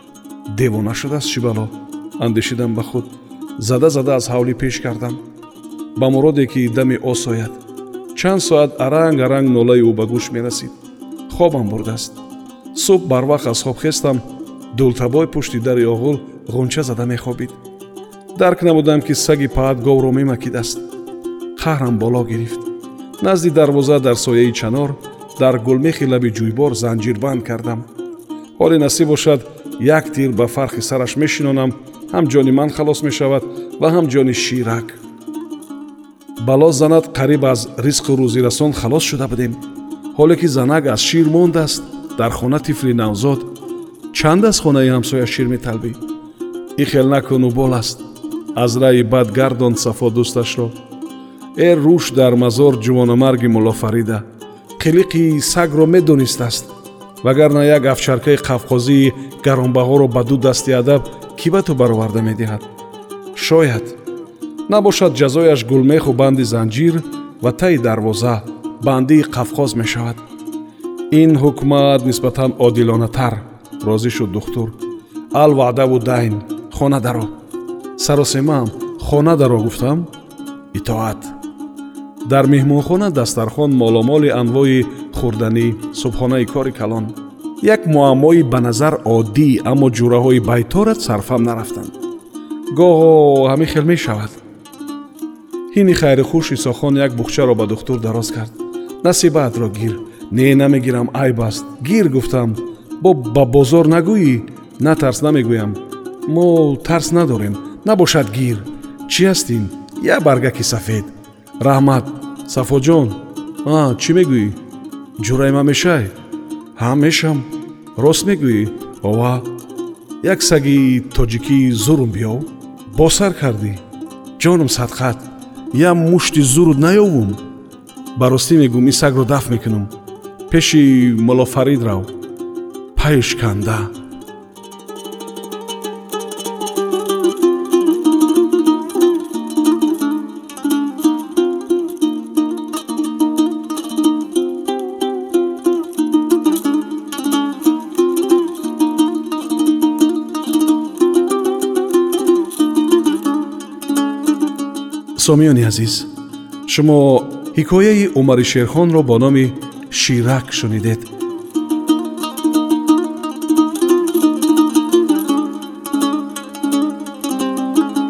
Девона шудааст чӣ бало андешидам ба худ. Зада зада аз ҳавлӣ пеш кардам. Ба муроде ки дами осояд чанд соат аранг аранг нолаи ӯ ба гӯш мерасид. Хобам бурдааст. Субҳ барвақт аз хоб хестам. Дултабой пушти дари оғул ғунча зада мехобид. Дарк намудам ки саги паат говро мемакидааст қаҳрам боло гирифт назди дарвоза дар сояи чанор дар гулмехи лаби ҷӯйбор занҷирбанд кардам ҳоле насиб бошад як тир ба фархи сараш мешинонам ҳам ҷони ман халос мешавад ва ҳам ҷони ширак бало занат қариб аз ризқу рӯзирасон халос шуда будем ҳоле ки занак аз шир мондааст дар хона тифли навзод чанд аз хонаи ҳамсоя шир металбӣ ихел накуну бол аст аз раи бад гардон сафо дӯсташро э рӯш дар мазор ҷувонамарги мулло фарида. Қилиқи сагро медонистааст вагарна як афчаркаи қавқозии гаронбаҳоро ба ду дасти адаб кӣ ба ту бароварда медиҳад? Шояд набошад ҷазояш гулмеху банди занҷир ва таи дарвоза бандии қавқоз мешавад. Ин ҳукумат нисбатан одилонатар розӣ шуд духтур. Алваъдаву дайн хона даро саросемаам хона даро гуфтам. Итоат дар меҳмонхона дастархон моломоли анвои хӯрданӣ субҳонаи кори калон як муаммои ба назар оддӣ аммо ҷураҳои байтора сарфам нарафтанд гоҳо ҳамин хел мешавад ҳини хайрихуш исохон як бухчаро ба духтур дароз кард насибаатро гир не намегирам айб аст гир гуфтам бо ба бозор нагӯӣ на тарс намегӯям мо тарс надорем набошад гир чи ҳастин я баргаки сафед раҳмат сафоҷон а чӣ мегӯӣ? Ҷураима мешай. Ҳа мешам рост мегӯӣ? Ова як саги тоҷикии зурум биёв. Босар кардӣ. Ҷонам садқат я мушти зуруд наёвум. Ба ростӣ мегӯм ин сагро дафт мекунам. Пеши мулофарид рав. Пайш канда سامیانی عزیز شما حکایه عمر شیرخان را با نام شیرک شنیدید.